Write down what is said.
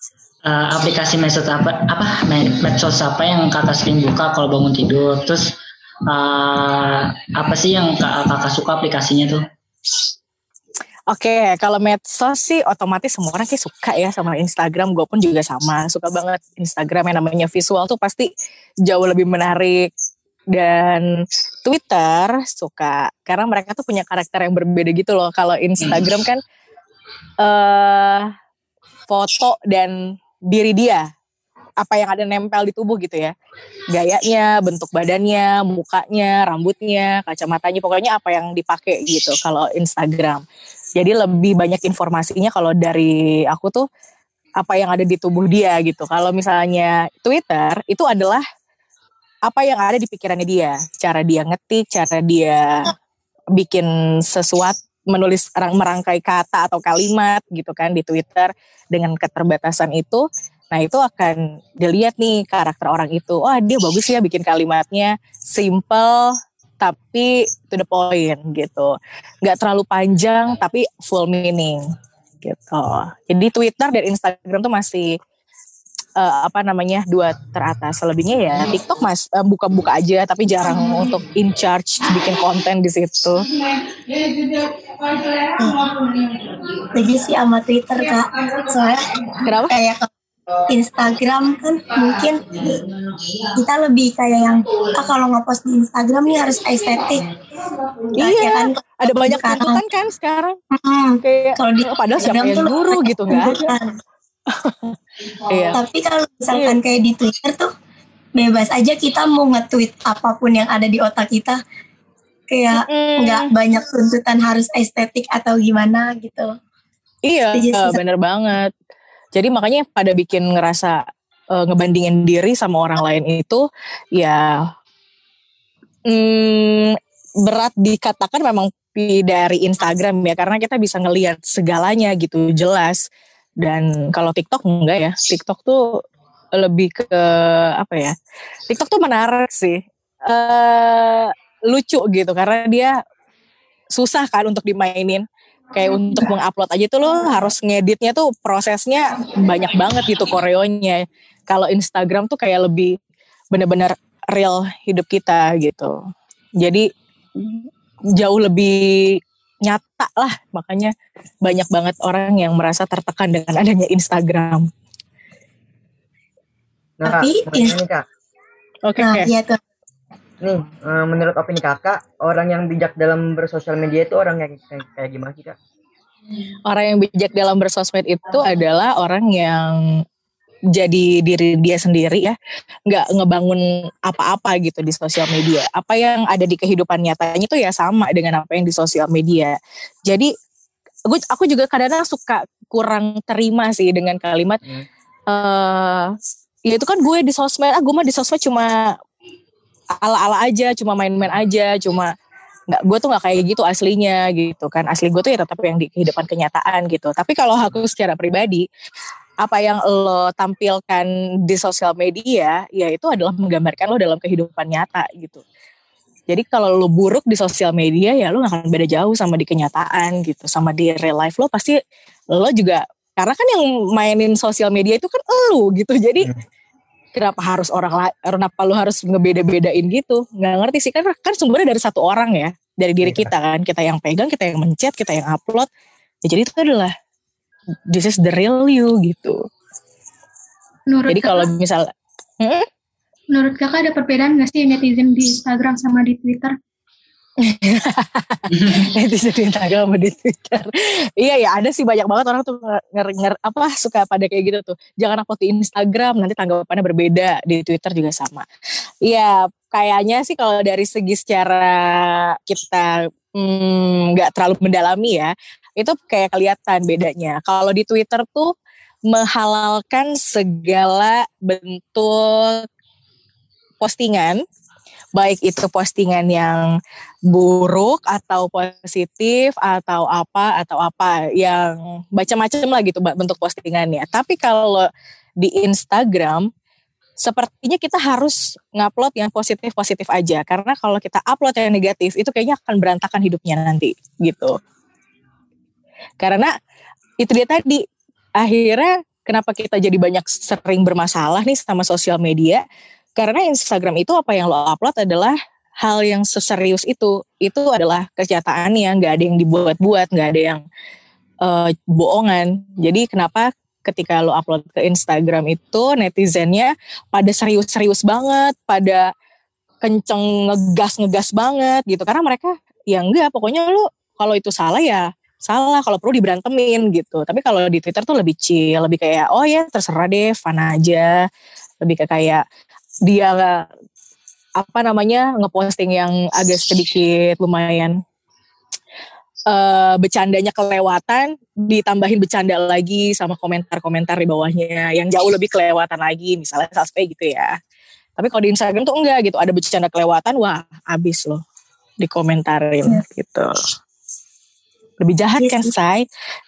eh, aplikasi medsos apa apa me- medsos apa yang kakak sering buka kalau bangun tidur? Terus eh, apa sih yang kak- kakak suka aplikasinya tuh? Oke, kalau medsos sih otomatis semua orang kayak suka ya sama Instagram. Gue pun juga sama, suka banget Instagram yang namanya visual tuh pasti jauh lebih menarik. Dan Twitter suka karena mereka tuh punya karakter yang berbeda gitu loh. Kalau Instagram kan eh foto dan diri dia. Apa yang ada nempel di tubuh gitu ya. Gayanya bentuk badannya mukanya rambutnya kacamatanya. Pokoknya apa yang dipakai gitu kalau Instagram. Jadi lebih banyak informasinya kalau dari aku tuh apa yang ada di tubuh dia gitu. Kalau misalnya Twitter itu adalah apa yang ada di pikirannya dia cara dia ngetik cara dia bikin sesuatu menulis merangkai kata atau kalimat gitu kan di Twitter dengan keterbatasan itu Nah itu akan dilihat nih karakter orang itu. Wah dia bagus ya bikin kalimatnya simple tapi to the point gitu. Nggak terlalu panjang tapi full meaning gitu. Jadi Twitter dan Instagram tuh masih uh, apa namanya dua teratas. Selebihnya ya TikTok mas buka buka-buka aja tapi jarang untuk in charge bikin konten di situ. Jadi sih sama Twitter kak. Soalnya Kenapa? kayak Instagram kan mungkin kita lebih kayak yang ah kalau ngepost di Instagram nih harus estetik. Nah, iya, kan, ada banyak sekarang. tuntutan kan sekarang. Hmm, kayak kalau di padahal siapa yang guru gitu nggak ada. Iya. Tapi kalau misalkan iya. kayak di Twitter tuh bebas aja kita mau nge-tweet apa pun yang ada di otak kita. Kayak nggak mm. banyak tuntutan harus estetik atau gimana gitu. Iya, bener banget jadi makanya pada bikin ngerasa uh, ngebandingin diri sama orang lain itu ya mm, berat dikatakan memang dari Instagram ya karena kita bisa ngelihat segalanya gitu jelas dan kalau TikTok enggak ya TikTok tuh lebih ke apa ya TikTok tuh menarik sih. Uh, lucu gitu karena dia susah kan untuk dimainin. Kayak untuk mengupload aja tuh lo harus ngeditnya tuh prosesnya banyak banget gitu koreonya. Kalau Instagram tuh kayak lebih bener-bener real hidup kita gitu. Jadi jauh lebih nyata lah. Makanya banyak banget orang yang merasa tertekan dengan adanya Instagram. Nah, tapi kak, oke okay, nah, iya tuh. Nih eh, menurut opini kakak orang yang bijak dalam bersosial media itu orang yang kayak, kayak gimana sih kak? Orang yang bijak dalam bersosmed itu adalah orang yang jadi diri dia sendiri ya, nggak ngebangun apa-apa gitu di sosial media. Apa yang ada di kehidupan nyatanya itu ya sama dengan apa yang di sosial media. Jadi aku aku juga kadang-kadang suka kurang terima sih dengan kalimat hmm. uh, ya itu kan gue di sosmed, ah gue mah di sosmed cuma ala-ala aja, cuma main-main aja, cuma nggak gue tuh nggak kayak gitu aslinya gitu kan asli gue tuh ya tetap yang di kehidupan kenyataan gitu tapi kalau aku secara pribadi apa yang lo tampilkan di sosial media ya itu adalah menggambarkan lo dalam kehidupan nyata gitu. Jadi kalau lo buruk di sosial media ya lo gak akan beda jauh sama di kenyataan gitu. Sama di real life lo pasti lo juga karena kan yang mainin sosial media itu kan lo gitu. Jadi hmm. kenapa harus orang kenapa lu harus ngebeda-bedain gitu? Nggak ngerti sih kan kan sumbernya dari satu orang ya. Dari diri yeah. kita kan kita yang pegang kita yang mencet kita yang upload. Ya, jadi itu adalah this is the real you gitu menurut jadi kalau misal hmm? menurut kakak ada perbedaan nggak sih netizen di Instagram sama di Twitter netizen di Instagram sama di Twitter. iya ya ada sih banyak banget orang tuh nger, nger apa suka pada kayak gitu tuh. Jangan upload di Instagram nanti tanggapannya berbeda di Twitter juga sama. Iya kayaknya sih kalau dari segi secara kita hmm, nggak hmm, terlalu mendalami ya itu kayak kelihatan bedanya. Kalau di Twitter tuh menghalalkan segala bentuk postingan baik itu postingan yang buruk atau positif atau apa atau apa yang macam-macam lah gitu bentuk postingannya. Tapi kalau di Instagram sepertinya kita harus ngupload yang positif-positif aja karena kalau kita upload yang negatif itu kayaknya akan berantakan hidupnya nanti gitu. Karena itu dia tadi akhirnya kenapa kita jadi banyak sering bermasalah nih sama sosial media karena Instagram itu apa yang lo upload adalah hal yang seserius itu. Itu adalah kenyataannya, nggak ada yang dibuat-buat, nggak ada yang uh, bohongan. Jadi kenapa ketika lo upload ke Instagram itu netizennya pada serius-serius banget, pada kenceng ngegas-ngegas banget gitu. Karena mereka ya enggak, pokoknya lo kalau itu salah ya salah kalau perlu diberantemin gitu. Tapi kalau di Twitter tuh lebih chill lebih kayak oh ya terserah deh fun aja. Lebih kayak kayak dia apa namanya ngeposting yang agak sedikit lumayan uh, bercandanya kelewatan ditambahin bercanda lagi sama komentar-komentar di bawahnya yang jauh lebih kelewatan lagi misalnya sampai gitu ya. Tapi kalau di Instagram tuh enggak gitu ada bercanda kelewatan wah abis loh dikomentarin ya. gitu lebih jahat ya, kan say